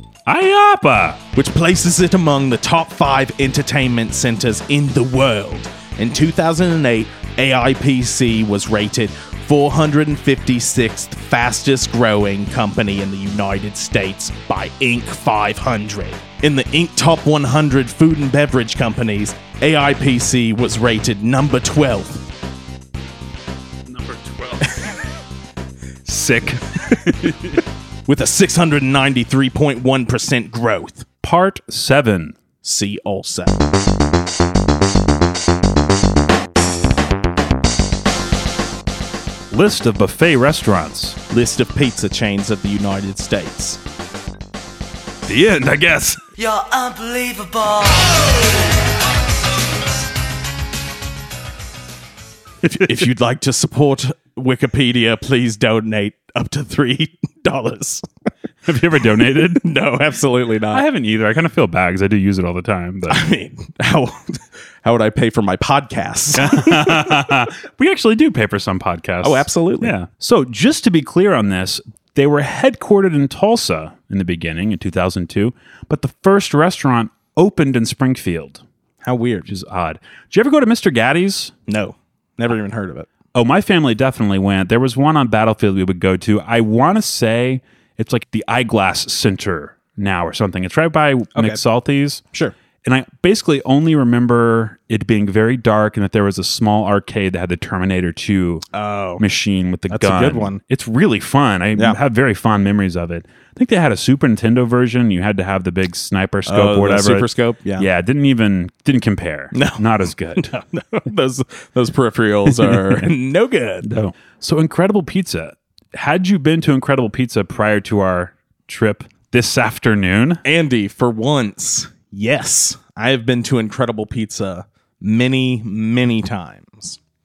IAPA. which places it among the top five entertainment centers in the world. In 2008, AIPC was rated 456th fastest growing company in the United States by Inc. 500. In the Inc. Top 100 food and beverage companies, AIPC was rated number 12 Number 12. Sick. with a 693.1% growth. Part 7. See also. List of buffet restaurants. list of pizza chains of the United States. The end, I guess. You're unbelievable. if you'd like to support Wikipedia, please donate up to three dollars. Have you ever donated? No, absolutely I not. haven't either. I kind of feel bad because I do use it all the time. But I mean, how how would I pay for my podcasts? we actually do pay for some podcasts. Oh, absolutely. Yeah. So just to be clear on this, they were headquartered in Tulsa in the beginning in 2002, but the first restaurant opened in Springfield, how weird. which is odd. Did you ever go to Mr. Gaddy's? No, never even heard of it. Oh, my family definitely went. There was one on Battlefield we would go to. I want to say it's like the Eyeglass Center now or something. It's right by Nick Salty's. Sure. And I basically only remember it being very dark and that there was a small arcade that had the Terminator 2 machine with the Oh. a gun. good one. It's really fun. I Yeah. have very fond memories of it. I think they had a Super Nintendo version. You had to have the big sniper scope Oh, or the whatever. super scope? Yeah. Yeah. it Didn't even, didn't compare. No. Not as good. those those peripherals are no good. Oh. So Incredible Pizza. Had you been to Incredible Pizza prior to our trip this afternoon? Andy, for once, yes, I have been to Incredible Pizza many, many times.